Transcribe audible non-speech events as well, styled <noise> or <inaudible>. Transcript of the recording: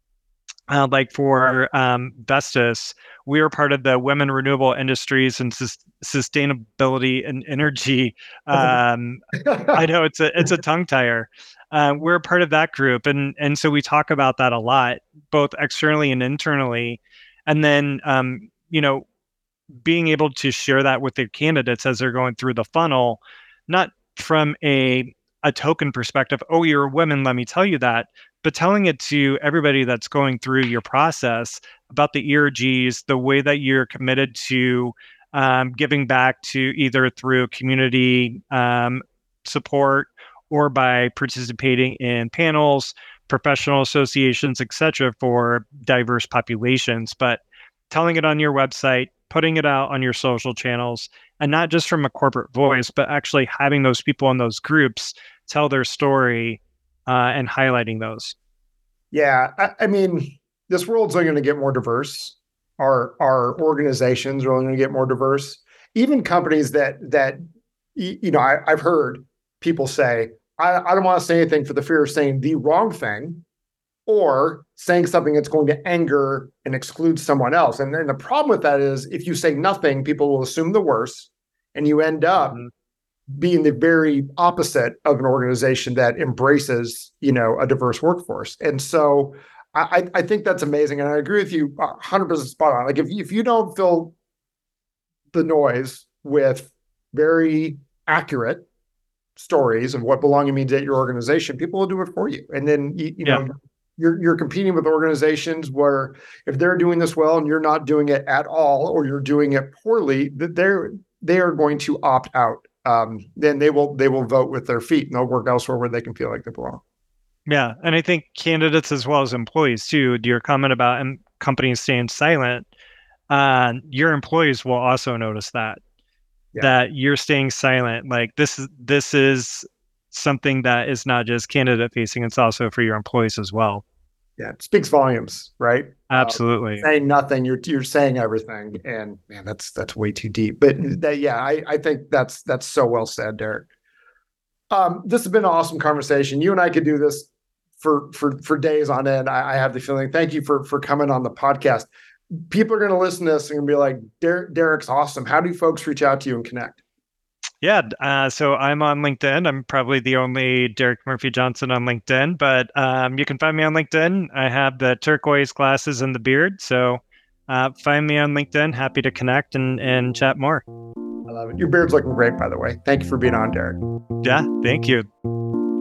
uh, like for um, Vestas, we are part of the Women Renewable Industries and Sus- Sustainability and Energy. <laughs> Um, I know it's a it's a tongue tire. Uh, we're a part of that group, and and so we talk about that a lot, both externally and internally. And then, um, you know, being able to share that with their candidates as they're going through the funnel, not from a a token perspective, oh, you're a woman, let me tell you that, but telling it to everybody that's going through your process about the ERGs, the way that you're committed to um, giving back to either through community um, support or by participating in panels, professional associations, etc., for diverse populations. But telling it on your website, putting it out on your social channels, and not just from a corporate voice, but actually having those people in those groups tell their story uh, and highlighting those. Yeah, I, I mean, this world's only going to get more diverse. Our our organizations are only going to get more diverse. Even companies that that you know, I, I've heard people say, I, I don't want to say anything for the fear of saying the wrong thing or saying something that's going to anger and exclude someone else. And then the problem with that is if you say nothing, people will assume the worst, and you end up mm-hmm. being the very opposite of an organization that embraces, you know, a diverse workforce. And so I, I think that's amazing. And I agree with you 100% spot on. Like if, if you don't fill the noise with very accurate stories of what belonging means at your organization, people will do it for you. And then you, you yeah. know you're you're competing with organizations where if they're doing this well and you're not doing it at all or you're doing it poorly that they're they are going to opt out. Um, then they will they will vote with their feet and they'll work elsewhere where they can feel like they belong. Yeah and i think candidates as well as employees too your comment about um, companies staying silent uh, your employees will also notice that yeah. that you're staying silent. Like this is this is something that is not just candidate facing, it's also for your employees as well. Yeah, it speaks volumes, right? Absolutely. Uh, saying nothing, you're you're saying everything, and man, that's that's way too deep. But that, yeah, I I think that's that's so well said, Derek. Um, this has been an awesome conversation. You and I could do this for for for days on end. I, I have the feeling. Thank you for for coming on the podcast. People are going to listen to this and be like, Derek's awesome. How do folks reach out to you and connect? Yeah, uh, so I'm on LinkedIn. I'm probably the only Derek Murphy Johnson on LinkedIn, but um, you can find me on LinkedIn. I have the turquoise glasses and the beard, so uh, find me on LinkedIn. Happy to connect and, and chat more. I love it. Your beard's looking great, by the way. Thank you for being on, Derek. Yeah, thank you.